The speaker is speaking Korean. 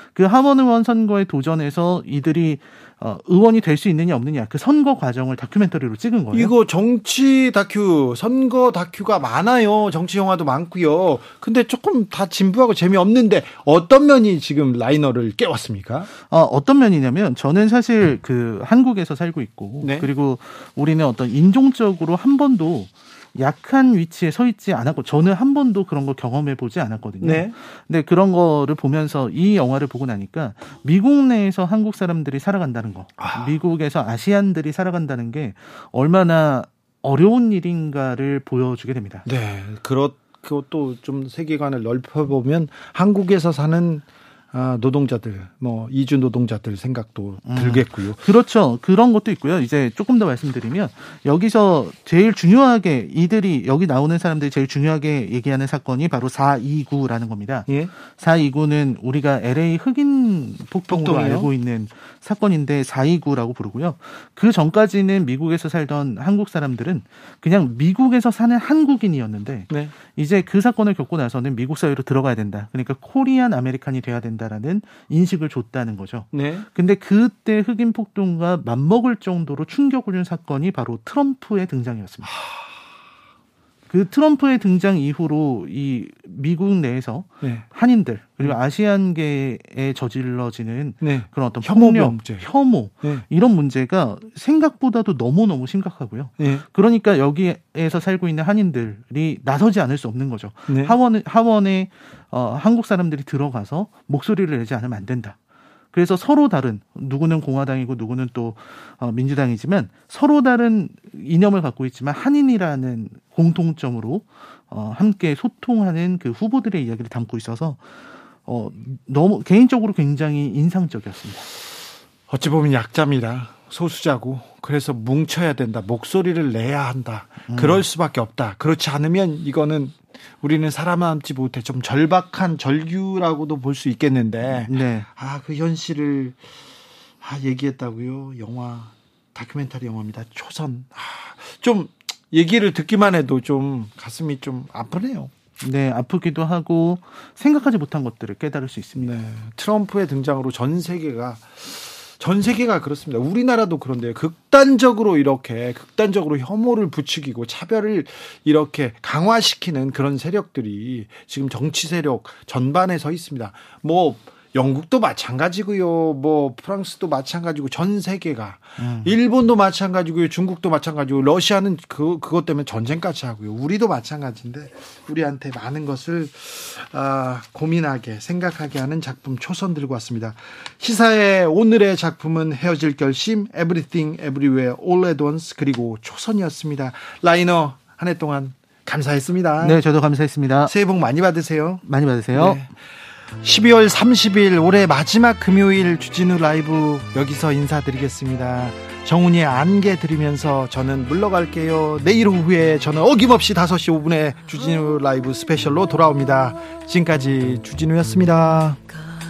그 하원 의원 선거에 도전해서 이들이 어, 의원이 될 수 있느냐 없느냐 그 선거 과정을 다큐멘터리로 찍은 거예요. 이거 정치 다큐, 선거 다큐가 많아요. 정치 영화도 많고요. 근데 조금 다 진부하고 재미없는데 어떤 면이 지금 라이너를 깨웠습니까? 어, 어떤 면이냐면 저는 사실 그 한국에서 살고 있고 네? 그리고 우리는 어떤 인종적으로 한 번도 약한 위치에 서 있지 않았고 저는 한 번도 그런 걸 경험해 보지 않았거든요. 네. 근데 그런 거를 보면서 이 영화를 보고 나니까 미국 내에서 한국 사람들이 살아간다는 거, 아. 미국에서 아시안들이 살아간다는 게 얼마나 어려운 일인가를 보여주게 됩니다. 네, 그렇 그것도 좀 세계관을 넓혀보면 한국에서 사는 아, 노동자들, 뭐 이주 노동자들 생각도 음. 들겠고요. 그렇죠. 그런 것도 있고요. 이제 조금 더 말씀드리면 여기서 제일 중요하게 이들이 여기 나오는 사람들이 제일 중요하게 얘기하는 사건이 바로 429라는 겁니다. 예? 429는 우리가 LA 흑인 폭동으로 알고 있는 사건인데 429라고 부르고요. 그 전까지는 미국에서 살던 한국 사람들은 그냥 미국에서 사는 한국인이었는데 네. 이제 그 사건을 겪고 나서는 미국 사회로 들어가야 된다. 그러니까 코리안 아메리칸이 돼야 된다 라는 인식을 줬다는 거죠. 네. 근데 그때 흑인 폭동과 맞먹을 정도로 충격을 준 사건이 바로 트럼프의 등장이었습니다. 그 트럼프의 등장 이후로 이 미국 내에서 네. 한인들 그리고 네. 아시안계에 저질러지는 네. 그런 어떤 혐오 문제. 혐오 네. 이런 문제가 생각보다도 너무 너무 심각하고요. 네. 그러니까 여기에서 살고 있는 한인들이 나서지 않을 수 없는 거죠. 네. 하원 하원에 어, 한국 사람들이 들어가서 목소리를 내지 않으면 안 된다. 그래서 서로 다른 누구는 공화당이고 누구는 또 어, 민주당이지만 서로 다른 이념을 갖고 있지만 한인이라는 공통점으로 어, 함께 소통하는 그 후보들의 이야기를 담고 있어서 어, 너무 개인적으로 굉장히 인상적이었습니다. 어찌 보면 약자입니다. 소수자고 그래서 뭉쳐야 된다. 목소리를 내야 한다. 음. 그럴 수밖에 없다. 그렇지 않으면 이거는 우리는 살아남지 못해 좀 절박한 절규라고도 볼 수 있겠는데 네. 아그 현실을 아 얘기했다고요. 영화 다큐멘터리 영화입니다. 초선. 아, 좀 얘기를 듣기만 해도 좀 가슴이 좀 아프네요. 네, 아프기도 하고 생각하지 못한 것들을 깨달을 수 있습니다. 네, 트럼프의 등장으로 전 세계가 전 세계가 그렇습니다. 우리나라도 그런데요. 극단적으로 이렇게 극단적으로 혐오를 부추기고 차별을 이렇게 강화시키는 그런 세력들이 지금 정치 세력 전반에 서 있습니다. 뭐 영국도 마찬가지고요. 뭐 프랑스도 마찬가지고 전 세계가 음. 일본도 마찬가지고요. 중국도 마찬가지고 러시아는 그 그것 때문에 전쟁까지 하고요. 우리도 마찬가지인데 우리한테 많은 것을 아, 고민하게 생각하게 하는 작품 초선 들고 왔습니다. 시사의 오늘의 작품은 헤어질 결심, Everything Everywhere All at Once 그리고 초선이었습니다. 라이너 한 해 동안 감사했습니다. 네, 저도 감사했습니다. 새해 복 많이 받으세요. 많이 받으세요. 네. 12월 30일 올해 마지막 금요일 주진우 라이브 여기서 인사드리겠습니다. 정훈이의 안개 들으면서 저는 물러갈게요. 내일 오후에 저는 어김없이 5시 5분에 주진우 라이브 스페셜로 돌아옵니다. 지금까지 주진우였습니다.